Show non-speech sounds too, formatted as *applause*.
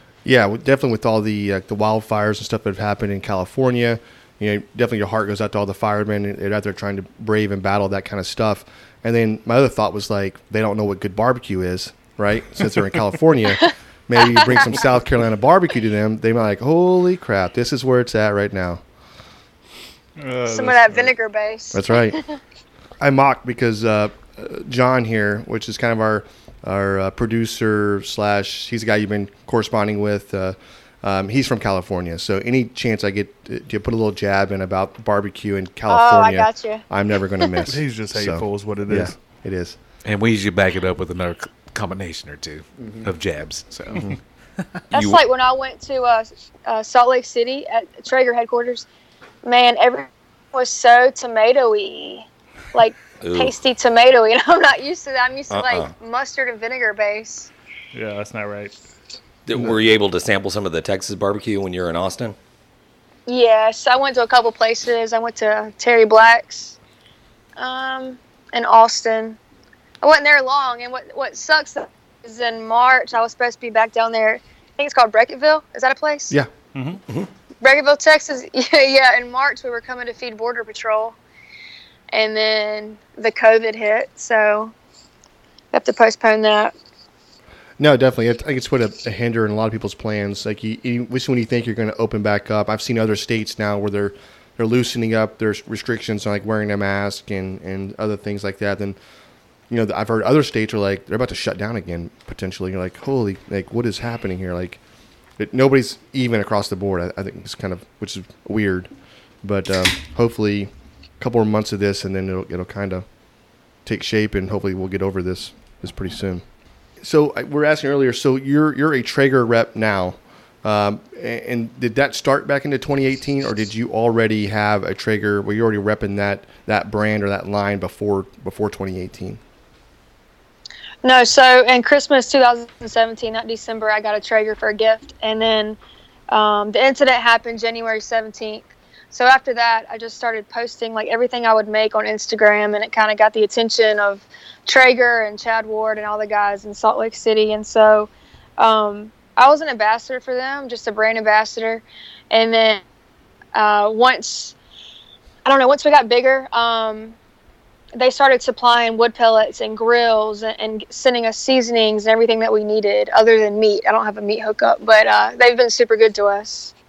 Yeah, definitely with all the uh, the wildfires and stuff that have happened in California, you know, definitely your heart goes out to all the firemen and they're out there trying to brave and battle that kind of stuff. And then my other thought was like, they don't know what good barbecue is, right? Since they're in California, *laughs* maybe you bring some South Carolina barbecue to them. They might like, holy crap, this is where it's at right now. Uh, Some of that vinegar base. That's right. *laughs* I mock because uh, uh, John here, which is kind of our our uh, producer slash, he's the guy you've been corresponding with. Uh, um, he's from California, so any chance I get to, to put a little jab in about barbecue in California, Oh, I California, got you. I'm never going to miss. *laughs* He's just So, hateful, is what it is. yeah, it is. And we usually back it up with another combination or 2 Mm-hmm. of jabs. So *laughs* That's You- like when I went to uh, uh, Salt Lake City at Traeger headquarters. Man, everything was so tomatoey, like Ooh. pasty tomatoey, *laughs* and I'm not used to that. I'm used to Uh-uh. like mustard and vinegar base. Yeah, that's not right. Th- mm-hmm. Were you able to sample some of the Texas barbecue when you were in Austin? Yes, I went to a couple places. I went to Terry Black's, um, in Austin. I wasn't there long, and what what sucks is in March I was supposed to be back down there. I think it's called Brackettville. Is that a place? Yeah. Mm-hmm. Mm-hmm. Brackettville, Texas. *laughs* Yeah, yeah. In March we were coming to feed Border Patrol, and then the COVID hit, so we have to postpone that. No, definitely. I think it's put a, a hinder in a lot of people's plans. Like, you, when you think you're going to open back up, I've seen other states now where they're they're loosening up their restrictions on like wearing a mask and and other things like that. Then, you know, I've heard other states are like they're about to shut down again potentially. You're like, holy, like what is happening here? Like, it, nobody's even across the board. I, I think it's kind of which is weird, but um, hopefully, a couple more months of this and then it'll it'll kind of take shape and hopefully we'll get over this this pretty soon so we're asking earlier. So you're you're a Traeger rep now, um, a- and did that start back into 2018, or did you already have a Traeger? Were you already repping that that brand or that line before before 2018? No, so in Christmas 2017, that December, I got a Traeger for a gift, and then um, the incident happened January 17th. So after that, I just started posting like everything I would make on Instagram, and it kind of got the attention of Traeger and Chad Ward and all the guys in Salt Lake City. And so um, I was an ambassador for them, just a brand ambassador. And then uh, once, I don't know, once we got bigger, um, they started supplying wood pellets and grills and, and sending us seasonings and everything that we needed other than meat. I don't have a meat hookup, but uh, they've been super good to us.